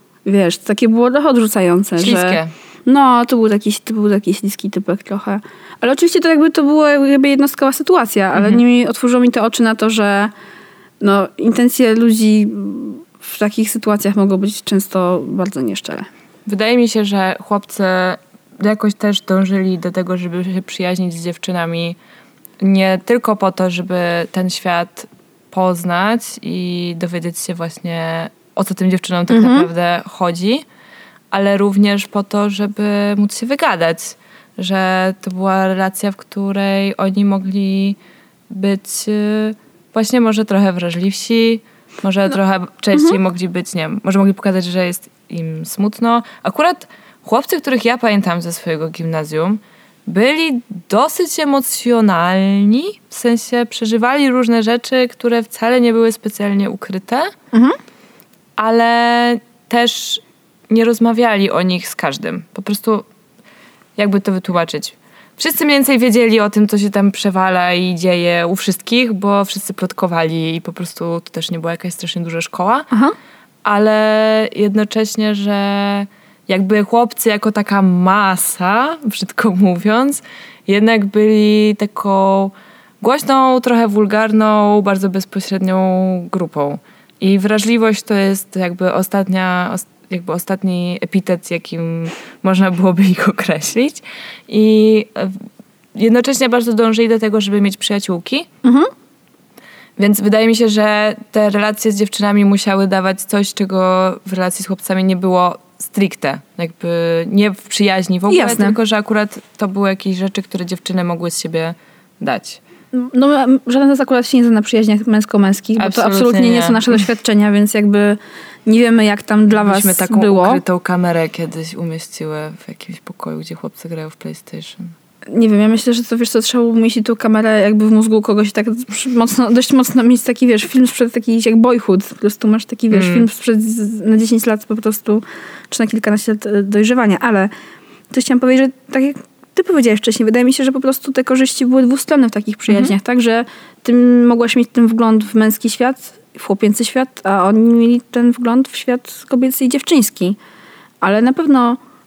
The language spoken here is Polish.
wiesz, takie było trochę odrzucające, że Śliskie. no, to był taki, to był taki śliski typek trochę. Ale oczywiście to jakby to była jakby jednostkowa sytuacja, ale Mhm. nie otworzyło mi to oczy na to, że no, intencje ludzi w takich sytuacjach mogą być często bardzo nieszczere. Wydaje mi się, że chłopcy jakoś też dążyli do tego, żeby się przyjaźnić z dziewczynami nie tylko po to, żeby ten świat poznać i dowiedzieć się właśnie o co tym dziewczynom tak naprawdę chodzi, ale również po to, żeby móc się wygadać, że to była relacja, w której oni mogli być y, właśnie może trochę wrażliwsi, może trochę częściej mogli być, nie wiem, może mogli pokazać, że jest im smutno. Akurat chłopcy, których ja pamiętam ze swojego gimnazjum, byli dosyć emocjonalni, w sensie przeżywali różne rzeczy, które wcale nie były specjalnie ukryte, ale też nie rozmawiali o nich z każdym. Po prostu, jakby to wytłumaczyć. Wszyscy mniej więcej wiedzieli o tym, co się tam przewala i dzieje u wszystkich, bo wszyscy plotkowali i po prostu to też nie była jakaś strasznie duża szkoła Aha. ale jednocześnie, że jakby chłopcy jako taka masa, brzydko mówiąc, jednak byli taką głośną, trochę wulgarną, bardzo bezpośrednią grupą. I wrażliwość to jest jakby ostatnia, os- jakby ostatni epitet, jakim można byłoby ich określić. I e, jednocześnie bardzo dążyli do tego, żeby mieć przyjaciółki. Więc wydaje mi się, że te relacje z dziewczynami musiały dawać coś, czego w relacji z chłopcami nie było stricte. Jakby nie w przyjaźni w ogóle, Jasne. tylko że akurat to były jakieś rzeczy, które dziewczyny mogły z siebie dać. No, żaden z nas akurat się nie zna na przyjaźniach męsko-męskich, bo to Absolutnie absolutnie nie nie. są nasze doświadczenia, więc jakby nie wiemy, jak tam dla was Myśmy taką było. ukrytą kamerę kiedyś umieściły w jakimś pokoju, gdzie chłopcy grają w PlayStation. Nie wiem, ja myślę, że to wiesz co, trzeba umieścić tą kamerę jakby w mózgu kogoś tak mocno, dość mocno mieć taki, wiesz, film sprzed taki jak Boyhood. Po prostu masz taki, wiesz, Mm. film sprzed na 10 lat po prostu, czy na kilkanaście lat e, dojrzewania, ale coś chciałam powiedzieć, że tak jak ty powiedziałeś wcześniej, wydaje mi się, że po prostu te korzyści były dwustronne w takich przyjaźniach, tak, że ty mogłaś mieć ten wgląd w męski świat, chłopięcy świat, a oni mieli ten wgląd w świat kobiecy i dziewczyński. Ale na pewno